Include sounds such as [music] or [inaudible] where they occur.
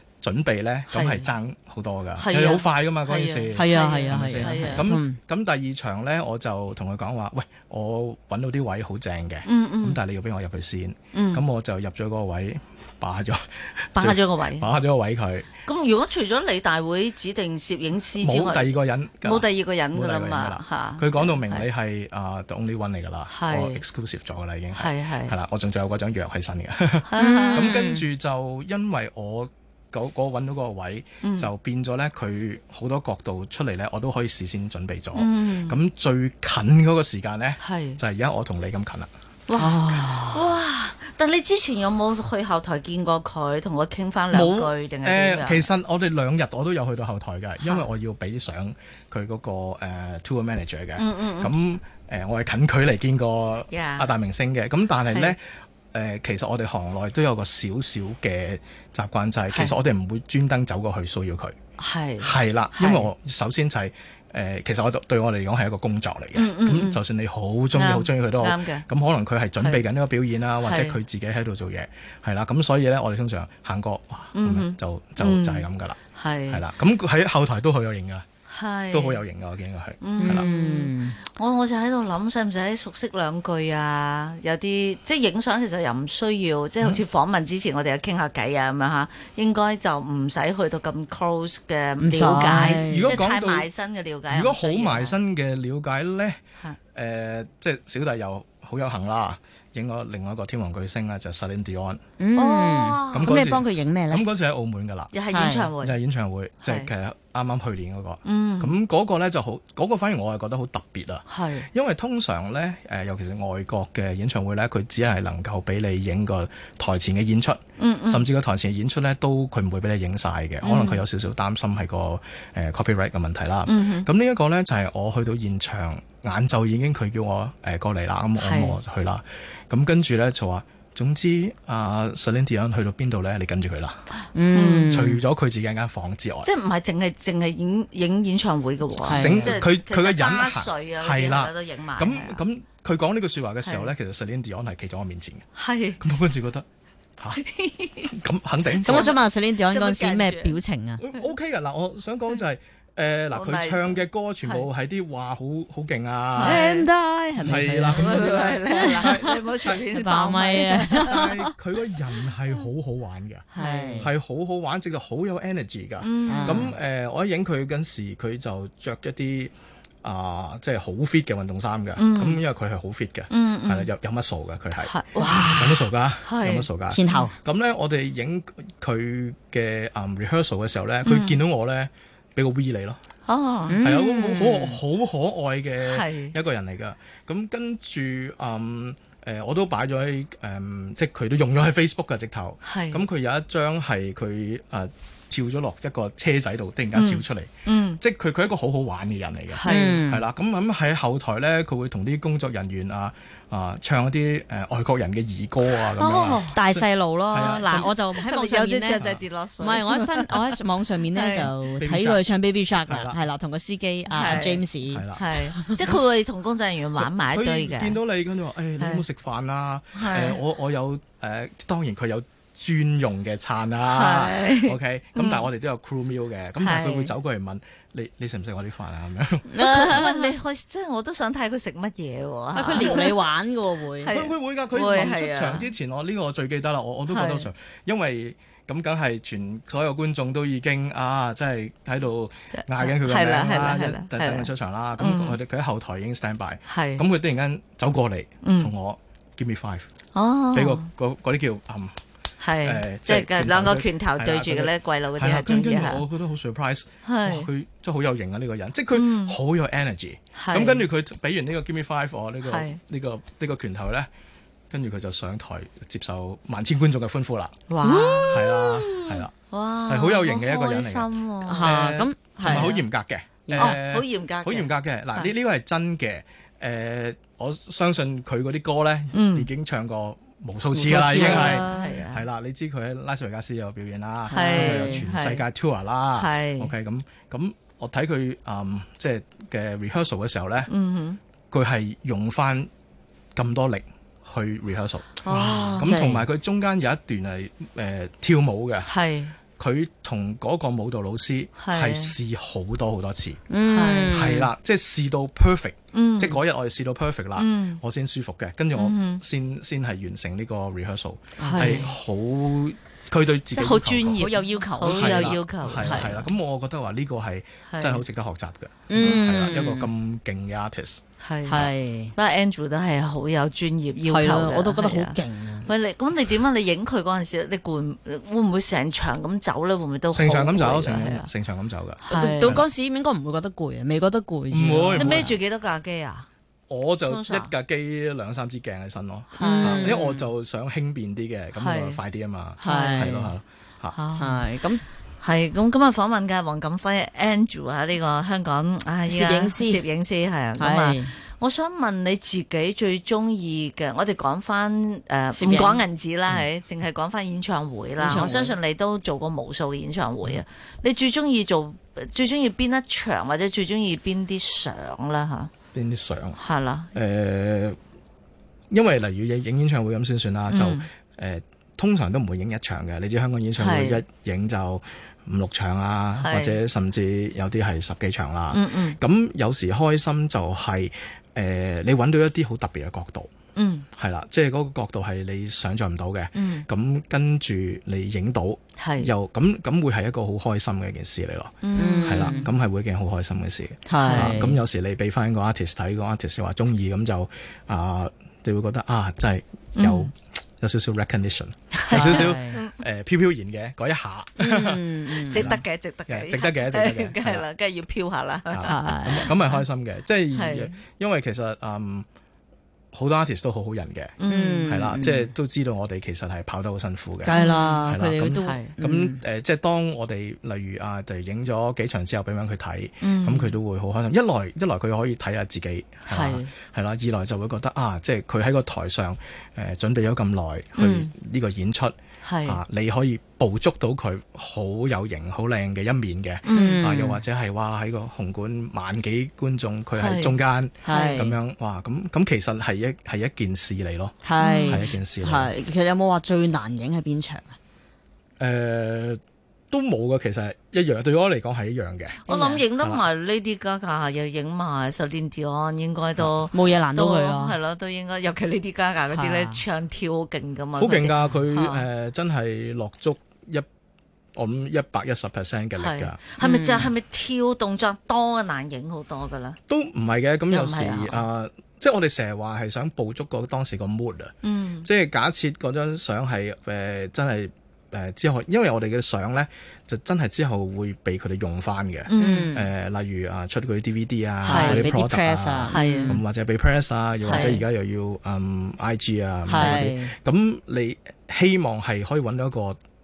準備咧，咁嗯係係爭好多係啊噶，又好快噶嘛係嗰啊件事。係啊係嗯係係啊咪係先啊係啊，咁咁第二場咧，我就同佢講話，喂，我揾到啲位好正嘅，嗯咁嗯但係你要俾我入去先。嗯，咁我就入咗嗰個位，霸咗霸咗個位。霸咗個位佢，咁如果除咗你大會指定攝影師之冇外，第二個人㗎啦，冇第二個人㗎啦冇第二個人㗎嘛啦嚇。佢講到明係你係啊 the only one 嚟㗎啦，係我 exclusive 咗㗎啦已經係，係係係啦，我仲仲有嗰張藥喺身係嘅。咁跟住就因為我嗰嗰揾到個位，就變咗咧佢好多角度出嚟咧，我都可以事先準備咗。咁、嗯最近嗰個時間咧，係就係而家我同你咁近啦。哇！但你之前有冇去後台見過佢，同我傾翻兩句定係點誒，樣？其實我哋兩日我都有去到後台嘅，因為我要俾相佢嗰個誒 tour manager 嘅。咁誒，我係近距離見過 Yeah 阿大明星嘅。咁但係係咧。誒，其實我哋行內都有個少少嘅習慣，就係係其實我哋唔會專登走過去騷擾佢。係係啦，係因為我首先就係、誒、其實我對我嚟講係一個工作嚟嘅，咁、就算你好中意、嗯啱好中意佢都好，啱咁嘅可能佢係準備緊呢個表演啊啦，或者係佢自己喺度做嘢，係啦，咁所以咧，我哋通常行過，哇，嗯咁樣就就就係咁噶啦，係係啦，咁佢喺後台都好有型噶，係都好有型噶，我見過佢，係啦，嗯，我我就喺度諗，使唔使熟悉兩句啊？有啲即係影相，其實又唔需要，即係好似訪問之前我哋又傾下偈啊咁樣嚇，應該就唔使去到咁 close 嘅唔使了解，如果即係太講到埋身嘅了解。如果好埋，身嘅了解咧，嚇誒、即係小弟又好有幸啦，影咗另外一個天王巨星啦，就 Celine Dion，嗯，哦，咁咁嗰你時幫佢影咩咧咁？嗰時喺澳門噶啦。又係演唱會就，係演唱會，即係係其實啱啱去年嗰、個。嗯咁嗰個咧就好，嗰、個反而我係覺得好特別啊！係因為通常咧，誒、尤其是外國嘅演唱會咧，佢只係能夠俾你影個台前嘅演出，嗯甚至個台前嘅演出咧都佢唔會俾你影晒嘅，可能佢有少少擔心係個誒、呃 copyright 嘅問題啦。嗯嗯咁呢一個咧就係、我去到現場晏晝已經佢叫我誒、呃、過嚟啦，咁我係咁我就去啦。咁跟住咧就話，總之啊 Celine Dion 去到邊度咧，你跟住佢啦，嗯，除咗佢自己間房之外。即係唔係淨係淨係影影演唱會嘅喎，整即係佢其實佢個人花行絮啊，係啦都影埋。咁咁，佢講呢句説話嘅時候咧，其實 Celine Dion 係企咗我面前嘅。係啊咁我跟住覺得吓，咁肯定咁我想問下 Celine Dion 使乜嗰陣時咩表情啊？我 OK 嘅嗱，我想講就係誒嗱，好勵佢志唱嘅歌全部係啲話好好勁係啊， And I 係咪？係啦，喂喂喂你唔好隨便爆 [laughs] 爆咪咪啊！但係佢個人係好好玩嘅，係係好好玩，直到好有 energy 㗎。嗯咁誒，我一影佢嗰陣時，佢就着一啲啊，即係好 fit 嘅運動衫嘅。咁因為佢係好 fit 嘅，嗯係啦，有有乜數嘅佢係。係哇，有乜數㗎？係有乜數㗎？天后咁咧，我哋影佢嘅嗯 rehearsal 嘅時候咧，佢見到我咧，俾個 V 你咯，哦，嗯係啊，好好好可愛係嘅一個人嚟㗎。咁跟住嗯誒，我都擺咗喺誒，即係佢都用咗喺 Facebook 嘅直頭。係咁佢有一張係佢誒跳咗落一個車仔度，突然間跳出嚟，嗯即係佢佢係一個好好玩嘅人嚟嘅。係嗯係啦，咁咁喺後台咧，佢會同啲工作人員啊啊唱一啲誒、呃外國人嘅兒歌啊咁樣哦啊，哦大細路咯係，啊嗱甚我就喺網上有面啲咧雀。仔跌落唔水，係，我喺 [laughs] 新我喺網上面咧係就 Baby 睇 Shark 佢唱 Baby Shark 係啦啦，係啦，同個司機啊係 James 係啦。係，即 [laughs] 係佢會同工作人員玩埋一堆佢見嘅，到你跟住話，誒、哎你有係冇食飯啊？誒、係我我有誒、呃，當然佢有專用嘅餐啦、係 [laughs] 嗯 OK，咁但係我哋都有 crew meal 嘅，咁但係係佢會走過嚟問你你食唔食我啲飯啊？咁樣，咁你去，即係我都想睇佢食乜嘢啊喎，佢撩你玩嘅喎會，係 [laughs] 佢佢會㗎，佢會臨係啊出場之前，我呢、個我最記得啦，我我都覺得好係長，因為咁梗係全所有觀眾都已經啊，即係喺度嗌緊佢個名啊係啦係啦啦，係啦一等係啦佢出場啦。咁嗯佢哋佢喺後台已經 stand by，係咁佢突然間走過嚟嗯同我 give me five，哦，俾個嗰嗰啲叫嗯係誒即係即係兩個拳拳頭頭對住嘅咧，貴佬嗰係啲啊啦，係跟中跟意住嚇，我覺得好 surprise，哇！係嗯佢真係好有型啊！呢個人，即係佢好有 energy。係咁跟住佢俾完呢個 Give Me Five 我呢個係呢個呢個拳頭咧，跟住佢就上台接受萬千觀眾嘅歡呼啦。哇係啦，係啦，哇，係好有型嘅一個人嚟嘅好開心喎哦，吓誒咁同埋好係哦嚴格嘅。誒好嚴格嘅，啊好嚴格嘅。嗱，係呢呢個係真嘅。誒、我相信佢嗰啲歌咧，嗯已經唱過無數次啦，無已數經次啦係。係啊，係啦，你知佢喺拉斯維加斯有表演啦，係佢有全世界 tour 啦。係 OK，咁咁我睇佢嗯即係嘅 rehearsal 嘅時候咧，嗯佢係用翻咁多力去 rehearsal。哼，哦，真咁係同埋佢中間有一段係誒、呃跳舞嘅，係佢同嗰個舞蹈老師係係試好多好多次，嗯係啦、即係試到 perfect。嗯即係嗰日我哋試到 perfect 啦，嗯我先舒服嘅，跟住我嗯先先係完成呢個 rehearsal，係係好佢對自己即係好要求專業好有要求，好高有係啦要求係啦係係啦，咁我覺得話呢個係係真係好值得學習嘅，嗯係啦，一個咁勁嘅 artist，係係不過 Andrew 都係好有專業要係求啊嘅我都覺得好係啊勁啊！喂，你咁你點啊？你影佢嗰陣時，你攰唔會唔會成場咁走咧？會唔會都好成場咁走，攰㗎係啊成成場咁走㗎，到係到嗰時應該唔會覺得攰啊，未覺得攰住啊。唔會你孭住幾多架機啊？我就通一常架機兩三支鏡喺身咯，啊嗯因為我就想輕便啲嘅，咁係就快啲啊嘛，係係咯係咯。啊係咁係咁今日訪問嘅黃錦輝 Andrew 啊，呢個香港啊攝影師攝影師係啊咁啊。係我想問你自己最中意嘅，我哋講翻誒攝唔影講銀紙啦，係淨係講翻演唱會演啦。唱會我相信你都做過無數嘅演唱會啊。你最中意做最中意邊一場，或者最中意邊啲相啦邊啲相啊？吓，係啦，誒、呃因為例如影影演唱會咁先算嗯啦，就誒、通常都唔會影一場嘅。你知香港演唱會係一影就五六場啊，係或者甚至有啲係十幾場啦。嗯嗯咁、有時開心就係、呃你揾到一啲好特別嘅角度，嗯係啦，即係嗰個角度係你想象唔到嘅。嗯，咁跟住你影到，係又咁咁會係一個好開心嘅一件事嚟咯，嗯係啦，咁係會一件好開心嘅事。啊係咁有時你俾翻個 artist 睇，個 artist 話中意咁就啊，你會覺得啊，真係有有少少 recognition，有少少嗯係誒飄飄然嘅嗰一下，嗯嗯值得嘅，值得嘅，係值得 [laughs] 嘅值得嘅梗係啦，梗係要飄下啦。啊係咁咁係開心嘅，即係係因為其實嗯好多 artist 都好好人嘅，嗯係啦，即係都知道我哋其實係跑得好辛苦梗嘅。係啦，係啦佢哋咁都係咁誒，即係當我哋例如啊，就影咗幾場之後俾翻佢睇，嗯咁佢都會好開心。一來一來佢可以睇下自己係嘛係係啦，二來就會覺得啊，即係佢喺個台上誒、呃、準備咗咁耐去嗯呢個演出、係啊，你可以捕捉到佢好有型、好靚嘅一面嘅、嗯啊，又或者係哇喺個紅館萬幾觀眾，佢係喺中間係咁樣哇，咁咁其實係一係一件事嚟咯，嗯嗯係嗯係一件事嚟。誒、係，其實有冇話最難影係邊場啊？呃都冇嘅，其實一樣對我嚟講係一樣嘅。我諗影得埋 Lady Gaga 又影埋 Celine Dion，應該都。冇嘢難到佢啊都係咯，咯，都應該，尤其呢啲 Gaga 嗰啲咧係，啊唱跳好勁噶嘛，好勁佢哋！㗎，佢誒、啊呃真係落足一我諗一百一十 percent 嘅力係㗎。嗯係咪就係咪跳動作多難影好多噶啦？都唔係嘅，咁又唔有時係啊啊、即係我哋成日話係想捕捉個當時個 mood 啊，嗯，即係假設嗰張相係誒真係誒、呃之後，因為我哋嘅相咧就真係之後會被佢哋用翻嘅，誒、嗯例如啊出嗰啲 DVD 啊，係嗰俾啲啲 product press 啊啊，係啊咁或者俾 press 啊，又或者係而家又要嗯 IG 啊咁嗰啲，係咁你希望係可以揾到一個